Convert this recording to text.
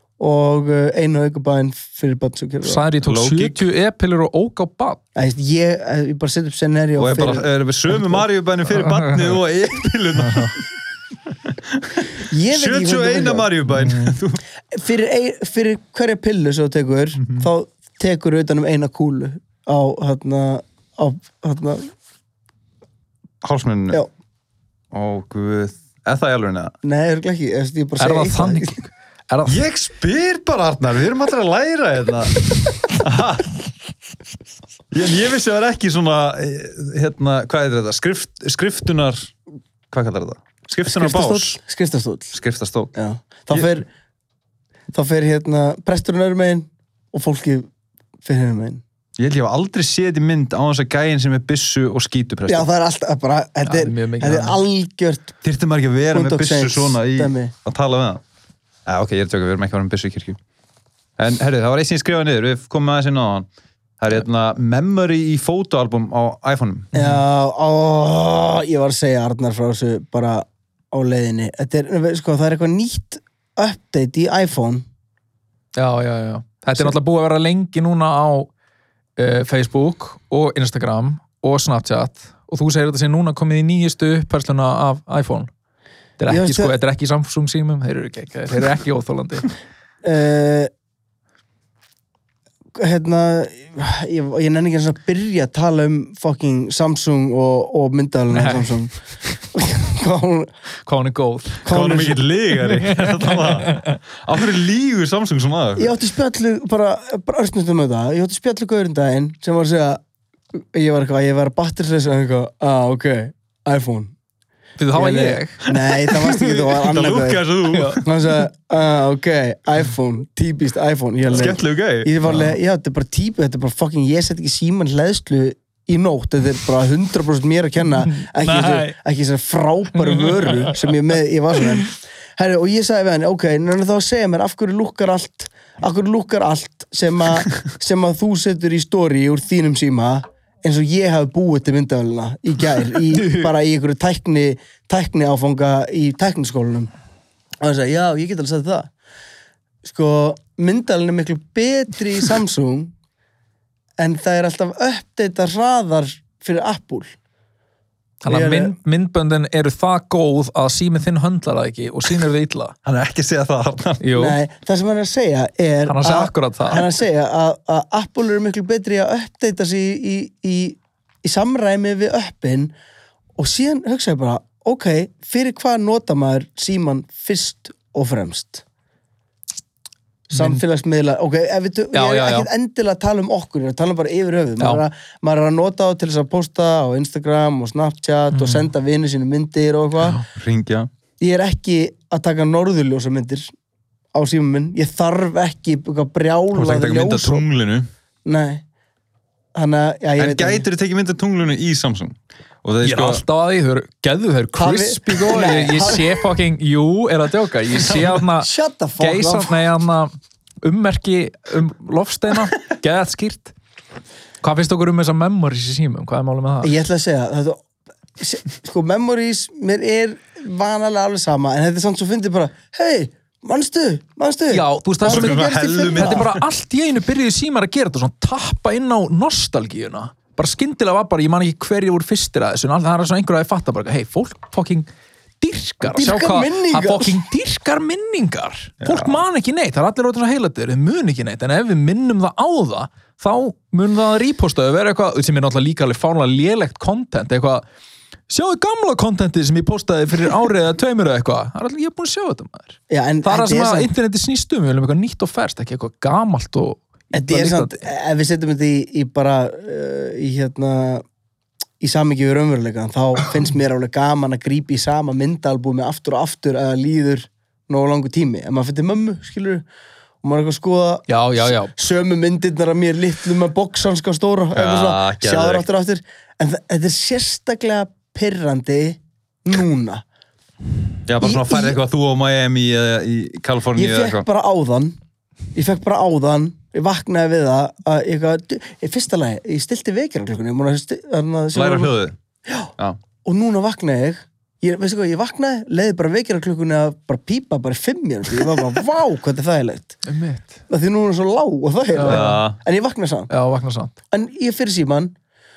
og uh, einu aukubæn fyrir bat sem kerði á Særi tók Lógík. 70 epilur og ók á bad Æ, ég, eh, ég, ég bara setja upp scenari og er bara, er við sömu marjubænum fyrir barnið og eipiluna ég veit ekki hvernig 71 það er. marjubæn þú fyrir, ein- fyrir hverja pillu sem þú tekur þá tekur utan um eina kúlu á hérna á hérna hálsmenninu, Já. ó guð er það í alveg neða? Nei, örgulega ekki, Ég veist, ég bara er segi það þannig er það Ég spyr bara, Arnar, við erum allir að læra hérna. Ha? ég, ég vissi að það er ekki svona, eh, hérna, hvað er þetta, Skrift, skriftunar, hvað kallar þetta? Skriftunar bás. Skriftastóll Skriftastóll, Skriftastól. já Þá Ég- fer, þá fer hérna presturinn öðrum megin og fólki fer hérna megin Ég held ég hef aldrei séð í mynd á þess að gæin sem er byssu og Já, skítuprestur. það er alltaf bara, þetta Já, er, mjög mikið þetta er annað. algjört Þyrfti maður ekki að vera með Boondock byssu Saints, svona í dæmi. að tala við það? Já, ok, ég er að tjóka, við erum ekki að vera með byssu í kirkju. En, herru, það var eitt sem ég skrifaði niður, við komum aðeins inn á hann. Það er hérna memory í fotoalbum á iPhone-um. Eh, Mhm. Já, ó, ég var að segja Arnar frá þessu bara á leiðinni Þetta er, við- sko, það er eitthvað nýtt update í iPhone já, já, já. þetta er náttúrulega búið að vera lengi núna á uh, Facebook og Instagram og Snapchat og þú segir þetta sem núna komið í nýjustu uppfærsluna af iPhone þetta er Já, ekki, sko, þetta- þetta er ekki í Samsung símum þeir eru ekki, þeir eru ekki óþólandi uh, hérna ég, ég nenni ekki eins og að byrja að tala um fucking Samsung og, og myndaðalina Nei. Samsung hvað hún hvað hún er góð hvað hún er- mikill lígari Á hverju lígur Samsung svona að ég átti spjallu bara, bara örstnustum með það ég átti spjallu gaurin daginn sem var að segja ég var eitthvað, ég var að batterisleisa eitthvað, ah ok, iPhone fyrir það var ég nei, það varst ekki, það var Það annar lúkka gaur. þessu þú hann sagði, ah ok, iPhone típist iPhone, ég leik Skemmtilegu gæi Ég var alveg, já, þetta er bara típu, þetta er bara fucking, ég set ekki síman hleðslu í nótt, þetta er bara 100% mér að kenna, ekki Nei. þessu- ekki þessar frábæru vöru sem ég með, ég var svona, herri, og ég sagði við hann, ok, nefnir þá að segja mér, af hverju lúkkar allt, af hverju lúkkar allt sem, a, sem að þú setur í story úr þínum síma, eins og ég hafi búið til myndavölina í gær, í, bara í einhverju tækni, tækni áfanga í tækniskólanum, og hann sagði, já, ég get alveg sagt það sko, myndalinn er miklu betri í Samsung en það er alltaf uppdeita hraðar fyrir Apple þannig Ég að er- mynd, myndböndin eru það góð að símið þinn höndlar það ekki og sínir þið illa Hann er ekki að segja það Arnar. Jú, Nei, það sem hann er að segja er Hann er að segja akkurat það. hann er að segja að, að Apple eru miklu betri í að uppdeita sig í, í, í, í samræmi við uppin og síðan hugsa ég bara ok, fyrir hvað nota maður síman fyrst og fremst? Samfélagsmiðla, ok, ef við, ég Já, já, er já. ekkert endilega að tala um okkur, ég er að tala um bara yfir höfuð. Já. Maður er, að, maður er að nota þá til þess að posta á Instagram og Snapchat Mm. og senda vini sínu myndir og eitthvað. ringja Ég er ekki að taka norðurljósa myndir á símum minn. Ég þarf ekki eitthvað Þú veist ekki brjálaði að mynda ljós. tunglinu Nei. Þannig að, já, ég En veit ekki. gætur þið tekið mynda tunglinu í Samsung Og það er Ég er sko alltaf að því, þau eru, geðu þau eru Hafi- crispy góð, Nei, ég, ég sé fucking, jú, er að djóka, ég sé hana Shut the fuck geisa, up. nei hana ummerki um lofsteina, geða þetta skýrt. Hvað finnst okkur um þessa memories í símum, hvað er málum með það? Ég ætla að segja þetta, Sko, memories, mér er vanalega alveg sama En þetta er samt svo fyndið bara Hei, manstu, manstu Já, þú veist, það er svo Bara mikið, gerðist í hellu fyrra. þetta er bara allt í einu byrjuði símar að gera þetta, svona tappa inn á nostalgíuna. Bara skyndilega var bara, ég man ekki hverju voru fyrstir að þessu, en all- það er svona einhverja að fatta bara, hei, fólk fucking dyrkar, að sjá Dýrkar hvað- minningar. það fucking dyrkar minningar. Fólk man ekki neitt, það er allir orðin svo heilatur, þau mun ekki neitt, en ef við minnum það á það, þá mun það að reposta, þau vera eitthvað, sem er náttúrulega líka alveg fárlega lélegt content, eitthvað, sjáðu gamla contentið sem ég postaði fyrir árið eða tveimur eða eitthvað, það er allir, ég er búin að sjá þetta maður. Já, en Það er það þetta sem að samt- interneti snýst um, við viljum eitthvað nýtt og fært, ekki eitthvað gamalt og... Þetta er samt, ef við setjum þetta í, í bara uh, í hérna í samingi við raunveruleika þá finnst mér alveg gaman að grípa í sama myndalbúmi aftur og aftur að það líður nógu langu tími, en maður fyrir mömmu skilur, og maður er eitthvað að skoða Já, já, já. sömu myndirnar af mér litlu með boksanska stóra eitthvað svona, geðveikt. sjáður aftur og aftur en þa- þetta er sérstaklega pirrandi núna Já, bara svona Ég- færði ég- eitthvað þú á Miami eða í Kaliforníu ég eða fekk eitthvað bara áðan ég fekk bara áðan, ég vaknaði við það að ég eitthvað, í fyrsta lagi, ég stilti vekjara klukkunni, ég múin að, sti- þarna- Læra hljóðu og núna vaknaði ég ég, veistu hvað, ég vaknaði, leiði bara vekjara klukkunni að bara pípa bara í fimm mér ég var bara, vá, hvað er það er leitt Mitt. því núna er svo lág og það er en ég vaknaði samt Já, vakna samt. en ég fyrir síman